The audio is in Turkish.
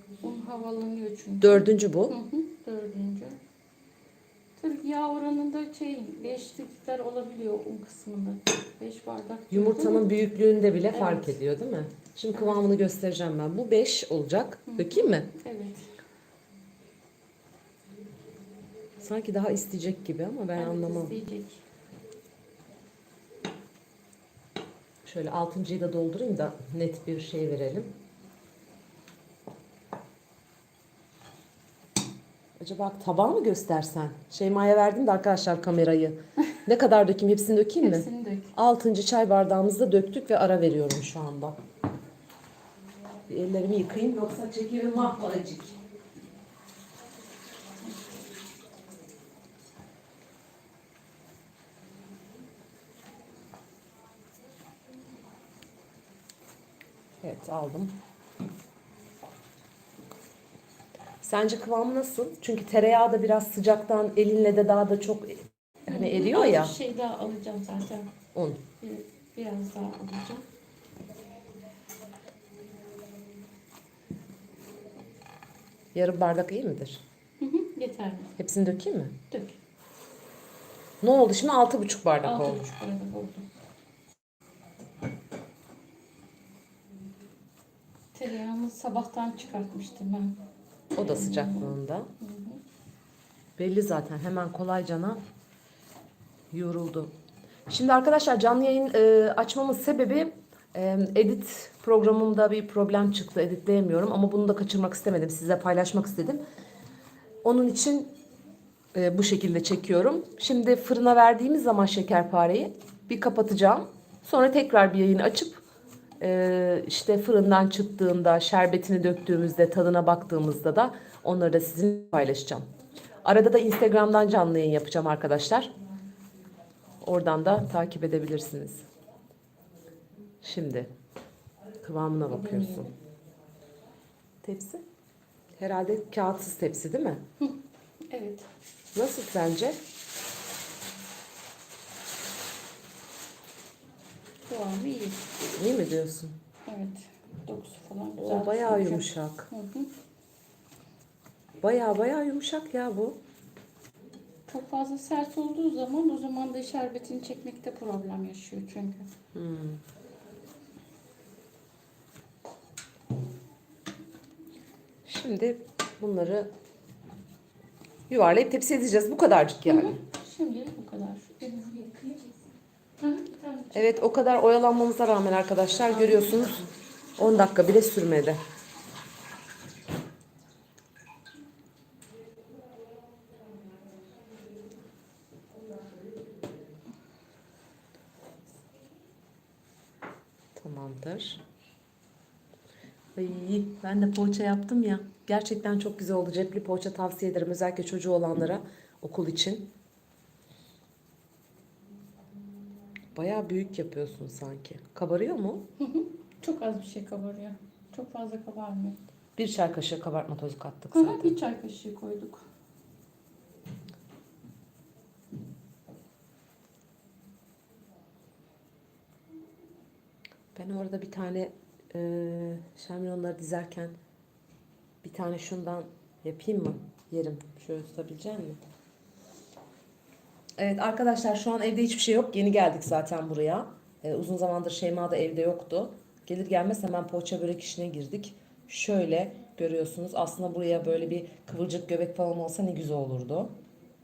Un havalanıyor çünkü. Dördüncü Hı bu. hı, dördüncü. Tabii ki yağ oranında şey, değişiklikler olabiliyor un kısmında. 5 bardak. Yumurtanın büyüklüğünde bile Evet. fark ediyor değil mi? Şimdi kıvamını göstereceğim ben. Bu 5 olacak. Dökeyim mi? Evet. Sanki daha isteyecek gibi ama ben evet, anlamam. isteyecek. Şöyle altıncıyı da doldurayım da net bir şey verelim. Acaba tabağı mı göstersen? Şeyma'ya verdim de arkadaşlar kamerayı. Ne kadar dökeyim? Hepsini dökeyim mi? Hepsini dök. Altıncı çay bardağımızda döktük ve ara veriyorum şu anda. Bir ellerimi yıkayayım yoksa çekerim mahvolacak. Evet aldım. Sence kıvamı nasıl? Çünkü tereyağı da biraz sıcaktan elinle de daha da çok hani eriyor ya. Bir şey daha alacağım zaten. Un. Bir, biraz daha alacağım. Yarım bardak iyi midir? Hı hı, yeterli. Hepsini dökeyim mi? Dök. Ne oldu şimdi? Altı buçuk bardak Altı oldu. buçuk bardak oldu. Tereyağını sabahtan çıkartmıştım ben. O da sıcaklığında. Belli zaten hemen kolaycana yoruldu. Şimdi arkadaşlar canlı yayın e, açmamın sebebi e, edit programımda bir problem çıktı. Editleyemiyorum ama bunu da kaçırmak istemedim. Size paylaşmak istedim. Onun için e, bu şekilde çekiyorum. Şimdi fırına verdiğimiz zaman şekerpareyi bir kapatacağım. Sonra tekrar bir yayın açıp e, işte fırından çıktığında şerbetini döktüğümüzde tadına baktığımızda da onları da sizinle paylaşacağım. Arada da Instagram'dan canlı yayın yapacağım arkadaşlar. Oradan da takip edebilirsiniz. Şimdi kıvamına bakıyorsun. Tepsi? Herhalde kağıtsız tepsi değil mi? Evet. Nasıl sence? Kıvamı iyi. İyi mi diyorsun? Evet. Dokusu falan güzel. O bayağı yumuşak. Hı hı. Bayağı bayağı yumuşak ya bu. Çok fazla sert olduğu zaman o zaman da şerbetini çekmekte problem yaşıyor çünkü. Şimdi bunları yuvarlayıp tepsi edeceğiz. Bu kadarcık yani. Şimdi bu kadar. Elini yıkayayım. Hı hı, tamam. Evet o kadar oyalanmamıza rağmen arkadaşlar görüyorsunuz 10 dakika bile sürmedi. Tamamdır. Ay, ben de poğaça yaptım ya. Gerçekten çok güzel oldu. Cepli poğaça tavsiye ederim. Özellikle çocuğu olanlara okul için. Bayağı büyük yapıyorsun sanki. Kabarıyor mu? Çok az bir şey kabarıyor. Çok fazla kabarmıyor. Bir çay kaşığı kabartma tozu kattık Hı hı, zaten. bir çay kaşığı koyduk. Ben orada bir tane e, Şermin onları dizerken bir tane şundan yapayım mı? Yerim. Şöyle tutabilecek mi? Evet arkadaşlar şu an evde hiçbir şey yok. Yeni geldik zaten buraya. E, uzun zamandır Şeyma da evde yoktu. Gelir gelmez hemen poğaça börek işine girdik. Şöyle görüyorsunuz aslında buraya böyle bir kıvırcık göbek falan olsa ne güzel olurdu.